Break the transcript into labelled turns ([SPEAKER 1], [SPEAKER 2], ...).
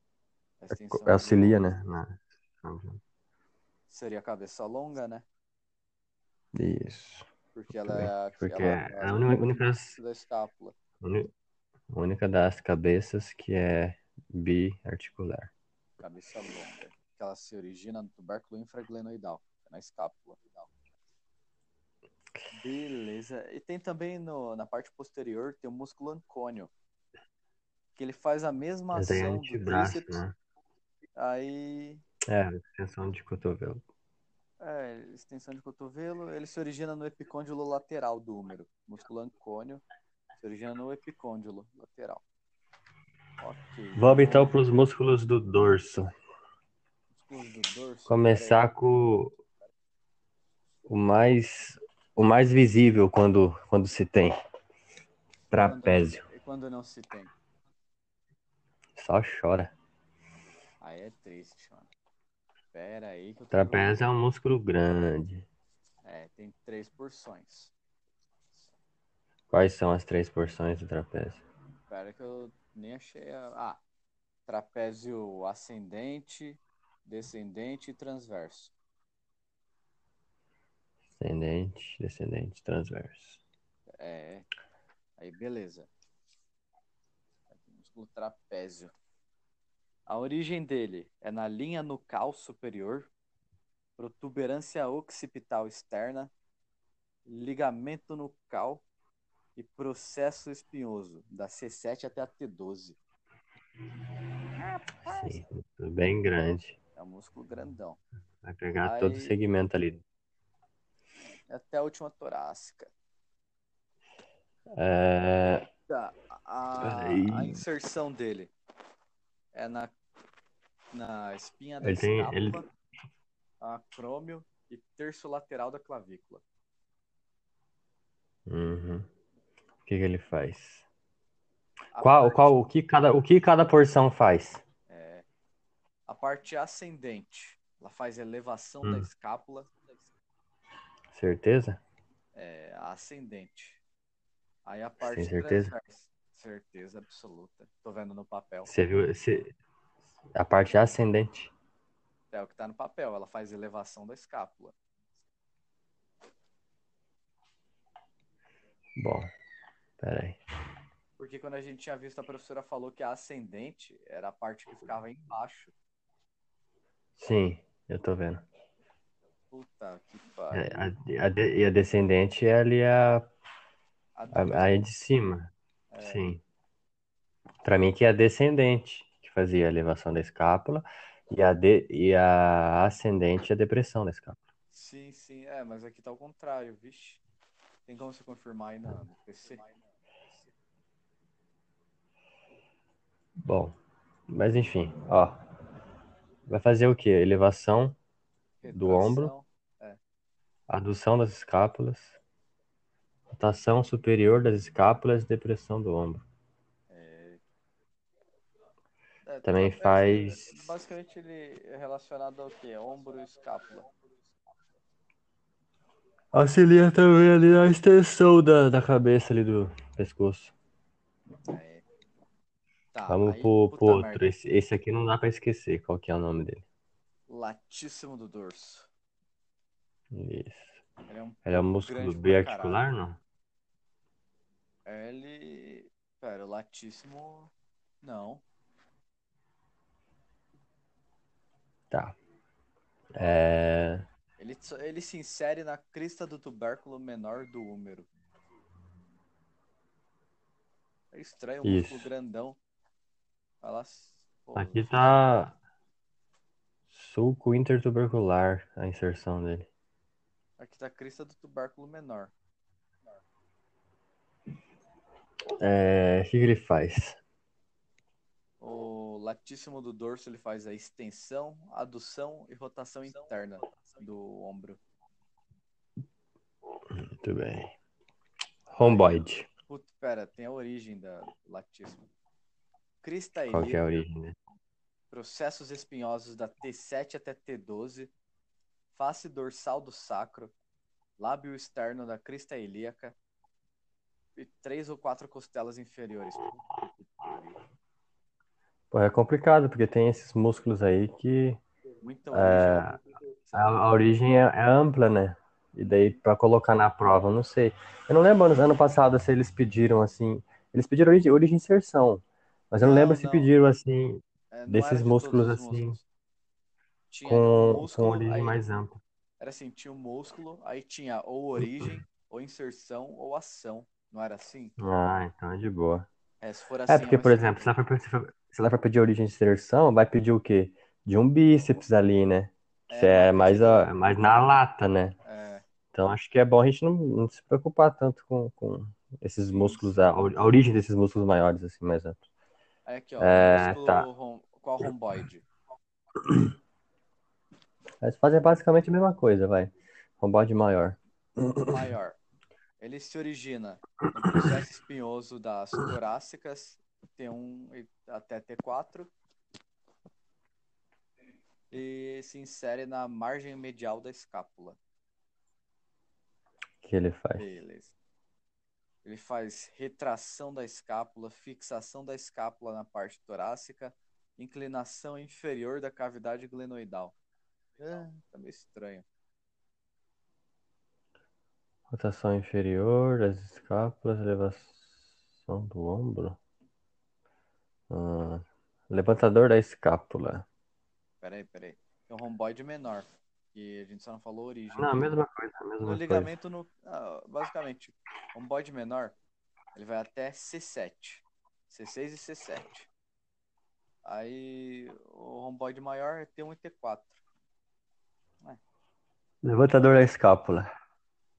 [SPEAKER 1] É
[SPEAKER 2] A extensão é do-
[SPEAKER 1] Auxilia, né? na extensão de ombro.
[SPEAKER 2] Seria a cabeça longa, né?
[SPEAKER 1] Isso.
[SPEAKER 2] Porque ela é, a-
[SPEAKER 1] Porque
[SPEAKER 2] ela,
[SPEAKER 1] é a única, única,
[SPEAKER 2] da escápula.
[SPEAKER 1] uni- única das cabeças que é biarticular.
[SPEAKER 2] Cabeça longa. Que ela se origina no tubérculo infraglenoidal, que é na escápula. Beleza. E tem também no- na parte posterior, tem o músculo ancônio. Que ele faz a mesma
[SPEAKER 1] Mas aí é
[SPEAKER 2] ação do
[SPEAKER 1] antebraço,
[SPEAKER 2] tríceps.
[SPEAKER 1] né?
[SPEAKER 2] Aí,
[SPEAKER 1] É, extensão de cotovelo.
[SPEAKER 2] é, extensão de cotovelo, ele se origina no epicôndilo lateral do húmero. Músculo ancônio se origina no epicôndilo lateral. Ok.
[SPEAKER 1] Vamos então para os músculos do dorso.
[SPEAKER 2] Músculos do dorso.
[SPEAKER 1] Começar com o mais, o mais visível quando, quando se tem.
[SPEAKER 2] Peraí.
[SPEAKER 1] Trapézio.
[SPEAKER 2] Quando, quando não se tem.
[SPEAKER 1] Só chora.
[SPEAKER 2] Aí é triste, mano. Pera aí que eu tô
[SPEAKER 1] Trapézio é um músculo grande.
[SPEAKER 2] É, tem três porções.
[SPEAKER 1] Quais são as três porções do trapézio?
[SPEAKER 2] Pera que eu nem achei a. Ah, trapézio ascendente, descendente e transverso.
[SPEAKER 1] Ascendente, descendente, transverso.
[SPEAKER 2] É. Aí, beleza. Aqui, músculo trapézio. A origem dele é na linha nucal superior, protuberância occipital externa, ligamento nucal e processo espinhoso, da C7 até a T12.
[SPEAKER 1] Sim, bem grande.
[SPEAKER 2] É um músculo grandão.
[SPEAKER 1] Vai pegar todo o
[SPEAKER 2] Aí-
[SPEAKER 1] segmento ali.
[SPEAKER 2] Até a última torácica.
[SPEAKER 1] É,
[SPEAKER 2] Tá, a,
[SPEAKER 1] Peraí.
[SPEAKER 2] a inserção dele é na, na espinha da
[SPEAKER 1] Ele tem-
[SPEAKER 2] escápula,
[SPEAKER 1] ele-
[SPEAKER 2] acrômio e terço lateral da clavícula.
[SPEAKER 1] uhum. O que, que ele faz?
[SPEAKER 2] A
[SPEAKER 1] Qual,
[SPEAKER 2] parte-
[SPEAKER 1] qual, o que cada, o que cada porção faz?
[SPEAKER 2] A parte ascendente, ela faz elevação da
[SPEAKER 1] Hum.
[SPEAKER 2] escápula,
[SPEAKER 1] Certeza?
[SPEAKER 2] é, a ascendente. Aí a
[SPEAKER 1] tem
[SPEAKER 2] parte
[SPEAKER 1] certeza?
[SPEAKER 2] transversa. Certeza absoluta. Tô vendo no papel.
[SPEAKER 1] Você viu? você- A parte ascendente.
[SPEAKER 2] É o que tá no papel, ela faz elevação da escápula.
[SPEAKER 1] Bom, peraí.
[SPEAKER 2] Porque quando a gente tinha visto, a professora falou que a ascendente era a parte que ficava embaixo.
[SPEAKER 1] Sim, eu tô vendo.
[SPEAKER 2] Puta que
[SPEAKER 1] É,
[SPEAKER 2] pariu.
[SPEAKER 1] a- a de- e a descendente é ali a,
[SPEAKER 2] A do-
[SPEAKER 1] a, a de cima.
[SPEAKER 2] É.
[SPEAKER 1] Sim. Pra mim que é a descendente que fazia a elevação da escápula e a, de, e a ascendente é a depressão da escápula.
[SPEAKER 2] Sim, sim. É, mas aqui tá ao contrário, vixe. Tem como você confirmar aí na- no PC?
[SPEAKER 1] Bom, mas enfim, ó. Vai fazer o quê? Elevação, Do ombro?
[SPEAKER 2] Retração.
[SPEAKER 1] adução das escápulas, rotação superior das escápulas, depressão do ombro.
[SPEAKER 2] É,
[SPEAKER 1] Também
[SPEAKER 2] trapézio,
[SPEAKER 1] faz-
[SPEAKER 2] Basicamente ele é relacionado ao quê? Ombro e escápula.
[SPEAKER 1] Auxilia também ali na extensão da, da cabeça ali do pescoço.
[SPEAKER 2] É. Tá,
[SPEAKER 1] Vamos
[SPEAKER 2] aí,
[SPEAKER 1] pro,
[SPEAKER 2] puta
[SPEAKER 1] pro outro.
[SPEAKER 2] merda.
[SPEAKER 1] Esse, esse aqui não dá pra esquecer qual que é o nome dele.
[SPEAKER 2] Latíssimo do dorso.
[SPEAKER 1] Isso.
[SPEAKER 2] Ele é um
[SPEAKER 1] Ele é um
[SPEAKER 2] pouco
[SPEAKER 1] músculo
[SPEAKER 2] grande pra
[SPEAKER 1] biarticular, não?
[SPEAKER 2] caralho. Ele. Pera, o latíssimo. Não.
[SPEAKER 1] Tá. É...
[SPEAKER 2] Ele, só- ele se insere na crista do tubérculo menor do húmero. É estranho, um
[SPEAKER 1] Isso.
[SPEAKER 2] músculo grandão. Vai lá. pô,
[SPEAKER 1] Aqui tá sulco intertubercular, a inserção dele.
[SPEAKER 2] aqui tá a crista do tubérculo menor.
[SPEAKER 1] É... O que, que ele faz?
[SPEAKER 2] O latíssimo do dorso ele faz a extensão, adução e rotação interna do ombro.
[SPEAKER 1] Muito bem. Romboide.
[SPEAKER 2] Putz, pera, tem a origem da latíssimo. Crista
[SPEAKER 1] Qual que é a
[SPEAKER 2] ilíaca,
[SPEAKER 1] origem dele?
[SPEAKER 2] processos espinhosos da T7 até T12, face dorsal do sacro, lábio externo da crista ilíaca e três ou quatro costelas inferiores. Puta que pariu.
[SPEAKER 1] Pô, é complicado, porque tem esses músculos aí que
[SPEAKER 2] Muita
[SPEAKER 1] É,
[SPEAKER 2] origem.
[SPEAKER 1] A, a origem é, é ampla, né? E daí, pra colocar na prova, eu não sei. Eu não lembro ano, ano passado se eles pediram assim. Eles pediram origem, origem e inserção. Mas eu não
[SPEAKER 2] Não,
[SPEAKER 1] lembro se
[SPEAKER 2] Ah, não.
[SPEAKER 1] pediram assim,
[SPEAKER 2] É, não
[SPEAKER 1] desses
[SPEAKER 2] era de todos
[SPEAKER 1] músculos,
[SPEAKER 2] os
[SPEAKER 1] assim,
[SPEAKER 2] músculos. Tinha um
[SPEAKER 1] com, com
[SPEAKER 2] músculo,
[SPEAKER 1] origem
[SPEAKER 2] aí-
[SPEAKER 1] mais ampla.
[SPEAKER 2] Era assim, tinha o músculo, aí tinha ou origem, ou inserção, ou ação. Não era assim?
[SPEAKER 1] Ah, então é de boa.
[SPEAKER 2] É, se for assim,
[SPEAKER 1] É, porque, por
[SPEAKER 2] vai ser-
[SPEAKER 1] exemplo, se dá pra, se for- se dá pra pedir origem e inserção, vai pedir o quê? De um bíceps ali, né? Que
[SPEAKER 2] É,
[SPEAKER 1] é,
[SPEAKER 2] vai
[SPEAKER 1] mais,
[SPEAKER 2] pedir-
[SPEAKER 1] a- é mais na lata, né?
[SPEAKER 2] é,
[SPEAKER 1] Então acho que é bom a gente não, não se preocupar tanto com, com esses
[SPEAKER 2] Sim,
[SPEAKER 1] músculos,
[SPEAKER 2] sim.
[SPEAKER 1] a, a origem desses músculos maiores, assim, mais amplos.
[SPEAKER 2] é, Aí Aqui, ó.
[SPEAKER 1] É,
[SPEAKER 2] músculo
[SPEAKER 1] tá.
[SPEAKER 2] rom- Qual romboide?
[SPEAKER 1] Elas fazem basicamente a mesma coisa, vai. Romboide maior.
[SPEAKER 2] Maior. Ele se origina no processo espinhoso das torácicas T1 e- até T4 e se insere na margem medial da escápula.
[SPEAKER 1] que ele faz.
[SPEAKER 2] Beleza. Ele faz retração da escápula, fixação da escápula na parte torácica, inclinação inferior da cavidade glenoidal. Ah, tá meio estranho.
[SPEAKER 1] Rotação inferior das escápulas, elevação do ombro. Ah, levantador da escápula.
[SPEAKER 2] Peraí, peraí. É um romboide menor. E a gente só não falou a origem.
[SPEAKER 1] Não, a mesma coisa, a mesma
[SPEAKER 2] No
[SPEAKER 1] coisa.
[SPEAKER 2] ligamento, no, ah, basicamente, um bode menor, ele vai até C7. C6 e C7. Aí o romboide maior é T1 e T4.
[SPEAKER 1] Levantador da escápula.